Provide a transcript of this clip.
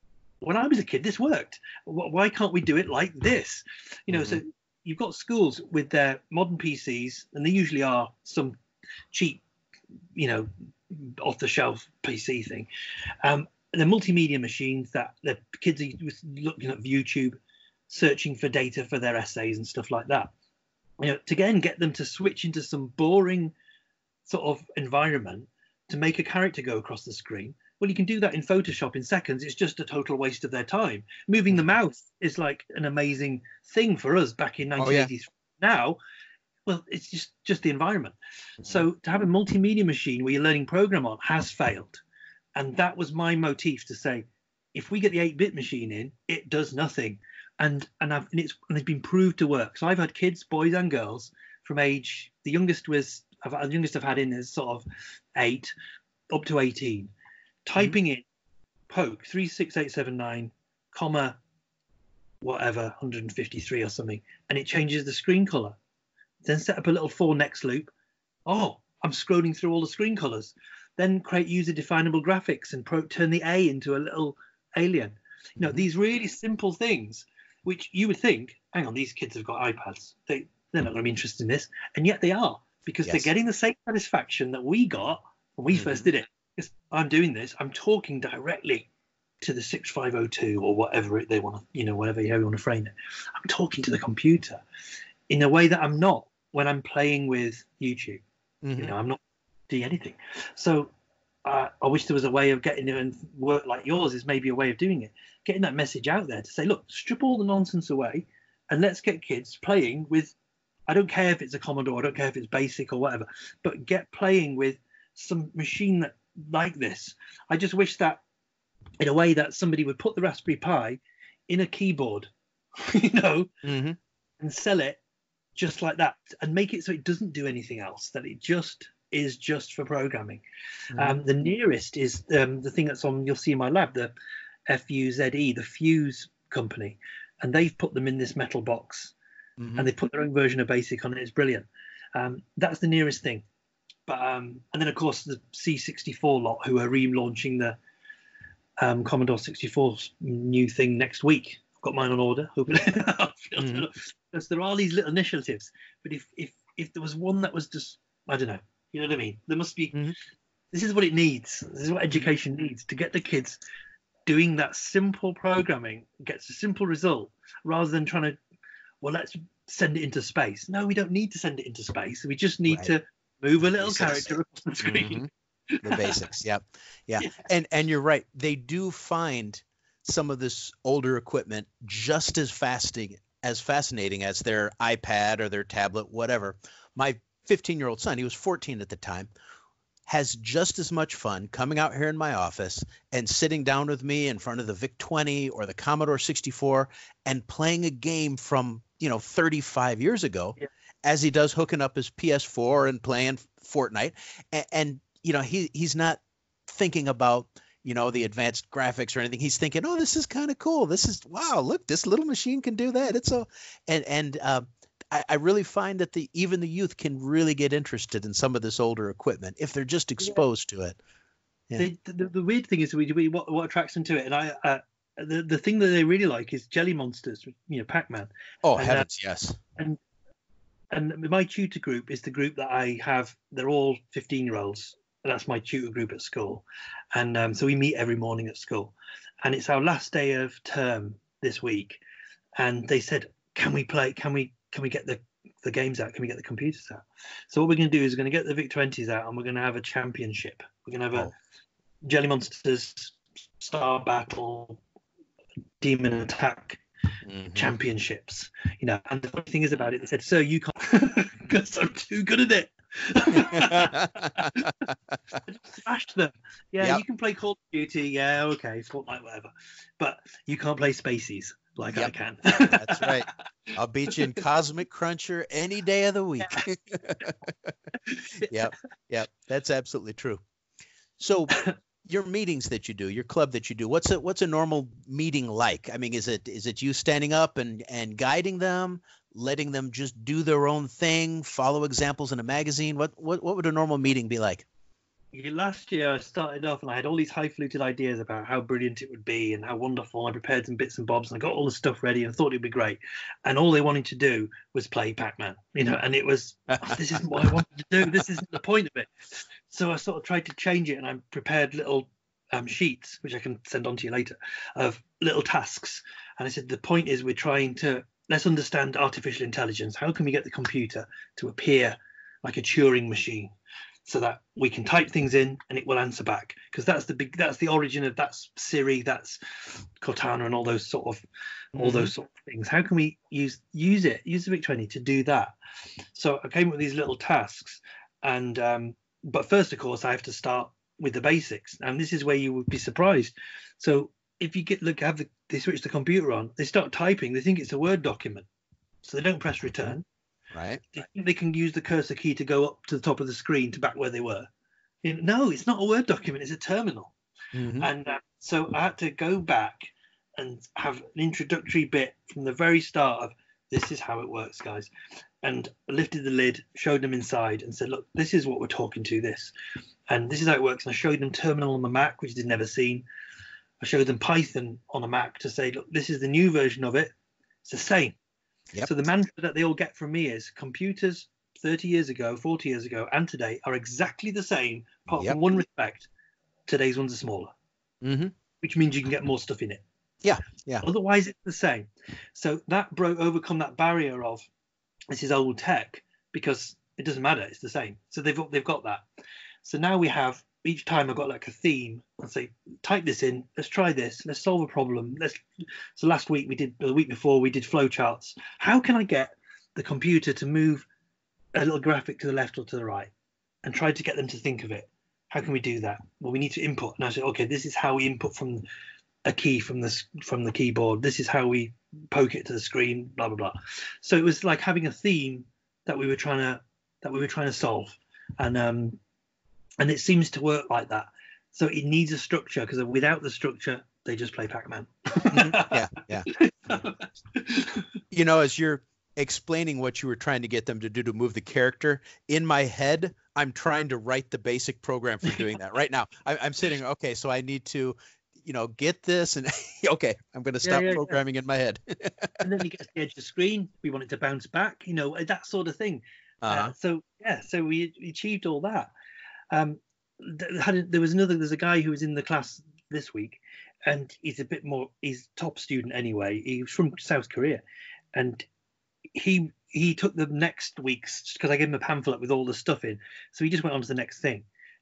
when I was a kid, this worked. Why can't we do it like this? You know, mm-hmm. so you've got schools with their modern PCs, and they usually are some cheap, you know, off the shelf PC thing. Um, they're multimedia machines that the kids are looking at YouTube, searching for data for their essays and stuff like that. You know, to again get them to switch into some boring sort of environment to make a character go across the screen well, you can do that in Photoshop in seconds. It's just a total waste of their time. Moving the mm. mouse is like an amazing thing for us back in 1983. Oh, yeah. Now, well, it's just just the environment. So to have a multimedia machine where you're learning program on has failed, and that was my motif to say, if we get the 8-bit machine in, it does nothing, and and, I've, and it's and it's been proved to work. So I've had kids, boys and girls, from age the youngest was I've, the youngest I've had in is sort of eight up to 18 typing mm-hmm. in poke 36879 comma whatever 153 or something and it changes the screen color then set up a little for next loop oh i'm scrolling through all the screen colors then create user definable graphics and pro- turn the a into a little alien you know mm-hmm. these really simple things which you would think hang on these kids have got ipads they they're not going to be interested in this and yet they are because yes. they're getting the same satisfaction that we got when we mm-hmm. first did it because I'm doing this, I'm talking directly to the 6502 or whatever they want to, you know, whatever you want to frame it. I'm talking to the computer in a way that I'm not when I'm playing with YouTube. Mm-hmm. You know, I'm not doing anything. So uh, I wish there was a way of getting it and work like yours is maybe a way of doing it. Getting that message out there to say, look, strip all the nonsense away and let's get kids playing with. I don't care if it's a Commodore, I don't care if it's basic or whatever, but get playing with some machine that like this. I just wish that in a way that somebody would put the Raspberry Pi in a keyboard, you know, mm-hmm. and sell it just like that and make it so it doesn't do anything else, that it just is just for programming. Mm-hmm. Um, the nearest is um, the thing that's on, you'll see in my lab, the FUZE, the FUZE company, and they've put them in this metal box mm-hmm. and they put their own version of BASIC on it. It's brilliant. Um, that's the nearest thing. But um, and then of course the C64 lot who are relaunching the um, Commodore 64 new thing next week. I've got mine on order. mm-hmm. Because there are these little initiatives, but if if if there was one that was just I don't know, you know what I mean? There must be. Mm-hmm. This is what it needs. This is what education needs to get the kids doing that simple programming gets a simple result rather than trying to well let's send it into space no we don't need to send it into space we just need right. to move a little character across the screen. Mm-hmm. The basics, yeah. yeah, yeah, and and you're right. They do find some of this older equipment just as fascinating as fascinating as their iPad or their tablet, whatever. My 15 year old son, he was 14 at the time, has just as much fun coming out here in my office and sitting down with me in front of the VIC 20 or the Commodore 64 and playing a game from you know 35 years ago. Yeah as he does hooking up his PS4 and playing Fortnite. And, and you know, he he's not thinking about you know the advanced graphics or anything he's thinking oh this is kind of cool this is wow look this little machine can do that it's so and and uh, I, I, really find that the even the youth can really get interested in some of this older equipment if they're just exposed yeah. to it yeah. the, the, the, weird thing is we, we what, what attracts them to it and i uh, the, the thing that they really like is jelly monsters you know pac-man oh and, uh, heavens uh, yes and and my tutor group is the group that i have they're all 15 year olds that's my tutor group at school, and um, so we meet every morning at school, and it's our last day of term this week, and they said, "Can we play? Can we? Can we get the the games out? Can we get the computers out?" So what we're going to do is we're going to get the Vic Twenties out, and we're going to have a championship. We're going to have a oh. Jelly Monsters Star Battle Demon Attack Mm-hmm. championships you know and the funny thing is about it they said sir you can't because i'm too good at it smashed them. Yeah, yep. you can play Call of Duty. Yeah, okay, Fortnite, whatever. But you can't play Spacies like yep. I can. That's right. I'll beat you in Cosmic Cruncher any day of the week. yep, yep, that's absolutely true. So, your meetings that you do, your club that you do, what's a what's a normal meeting like? I mean, is it is it you standing up and and guiding them? letting them just do their own thing, follow examples in a magazine? What what what would a normal meeting be like? Last year, I started off and I had all these highfalutin ideas about how brilliant it would be and how wonderful. I prepared some bits and bobs and I got all the stuff ready and thought it'd be great. And all they wanted to do was play Pac-Man, you know. And it was oh, this isn't what I wanted to do. This isn't the point of it. So I sort of tried to change it and I prepared little um, sheets, which I can send on to you later, of little tasks. And I said the point is we're trying to let's understand artificial intelligence. How can we get the computer to appear like a Turing machine so that we can type things in and it will answer back? Because that's the big that's the origin of that's Siri, that's Cortana and all those sort of mm-hmm. all those sort of things. How can we use use it, use the Vic 20 to do that? So I came up with these little tasks and um, but first of course I have to start with the basics. And this is where you would be surprised. So if you get look have the, they switch the computer on, they start typing. They think it's a Word document, so they don't press return. Right. They, they can use the cursor key to go up to the top of the screen to back where they were. no, it's not a Word document. It's a terminal. Mm-hmm. And uh, so I had to go back and have an introductory bit from the very start of this is how it works, guys. And lifted the lid, showed them inside, and said, look, this is what we're talking to. This, and this is how it works. And I showed them terminal on the Mac, which they'd never seen. I showed them Python on a Mac to say, look, this is the new version of it. It's the same. Yep. So the mantra that they all get from me is computers 30 years ago, 40 years ago, and today are exactly the same, apart yep. from one respect. Today's ones are smaller, mm-hmm. which means you can get more stuff in it. Yeah, yeah. Otherwise, it's the same. So that broke overcome that barrier of this is old tech because it doesn't matter. It's the same. So they've they've got that. So now we have each time i've got like a theme and say, type this in, let's try this, let's solve a problem. Let's so last week we did the week before we did flowcharts. How can I get the computer to move a little graphic to the left or to the right and try to get them to think of it? How can we do that? Well, we need to input. And I said, okay, this is how we input from a key from this from the keyboard. This is how we poke it to the screen. Blah blah blah. So it was like having a theme that we were trying to that we were trying to solve, and um, and it seems to work like that. So it needs a structure because without the structure, they just play Pac-Man. Mm-hmm. yeah, yeah. you know, as you're explaining what you were trying to get them to do to move the character in my head, I'm trying to write the basic program for doing that right now. I, am sitting, okay, so I need to, you know, get this and okay, I'm going to stop yeah, yeah, programming yeah. in my head. and then you get to the edge of the screen. We want it to bounce back, you know, that sort of thing. Uh-huh. Uh, so yeah, so we achieved all that. Um, had, there was another. There's a guy who was in the class this week, and he's a bit more. He's top student anyway. He's from South Korea, and he he took the next week's because I gave him a pamphlet with all the stuff in. So he just went on to the next thing,